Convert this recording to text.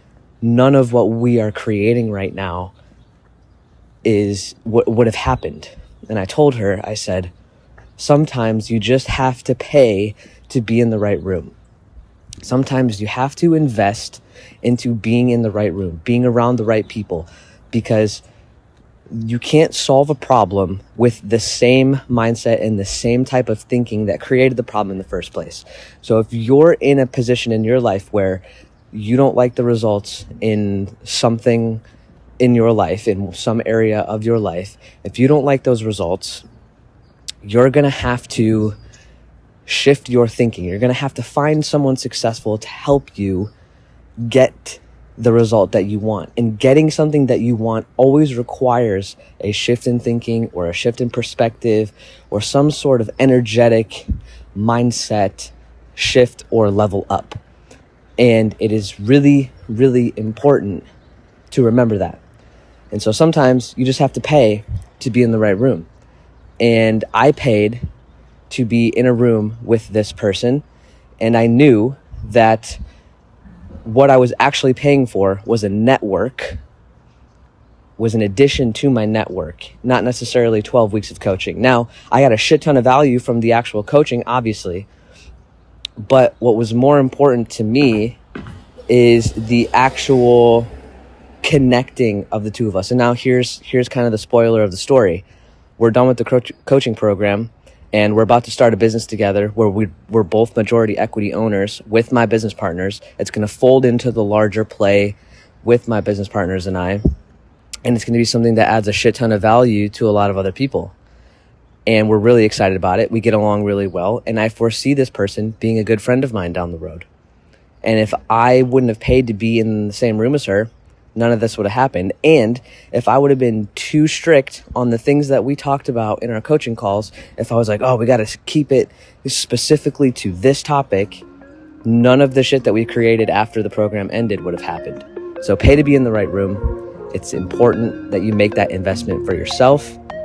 none of what we are creating right now is what would have happened. And I told her, I said, sometimes you just have to pay to be in the right room. Sometimes you have to invest into being in the right room, being around the right people, because you can't solve a problem with the same mindset and the same type of thinking that created the problem in the first place. So if you're in a position in your life where you don't like the results in something in your life, in some area of your life, if you don't like those results, you're going to have to shift your thinking. You're going to have to find someone successful to help you get the result that you want. And getting something that you want always requires a shift in thinking or a shift in perspective or some sort of energetic mindset shift or level up. And it is really, really important to remember that. And so sometimes you just have to pay to be in the right room. And I paid to be in a room with this person. And I knew that what I was actually paying for was a network, was an addition to my network, not necessarily 12 weeks of coaching. Now, I got a shit ton of value from the actual coaching, obviously. But what was more important to me is the actual connecting of the two of us. And now here's here's kind of the spoiler of the story. We're done with the co- coaching program and we're about to start a business together where we, we're both majority equity owners with my business partners. It's going to fold into the larger play with my business partners and I. And it's going to be something that adds a shit ton of value to a lot of other people. And we're really excited about it. We get along really well. And I foresee this person being a good friend of mine down the road. And if I wouldn't have paid to be in the same room as her, none of this would have happened. And if I would have been too strict on the things that we talked about in our coaching calls, if I was like, oh, we got to keep it specifically to this topic, none of the shit that we created after the program ended would have happened. So pay to be in the right room. It's important that you make that investment for yourself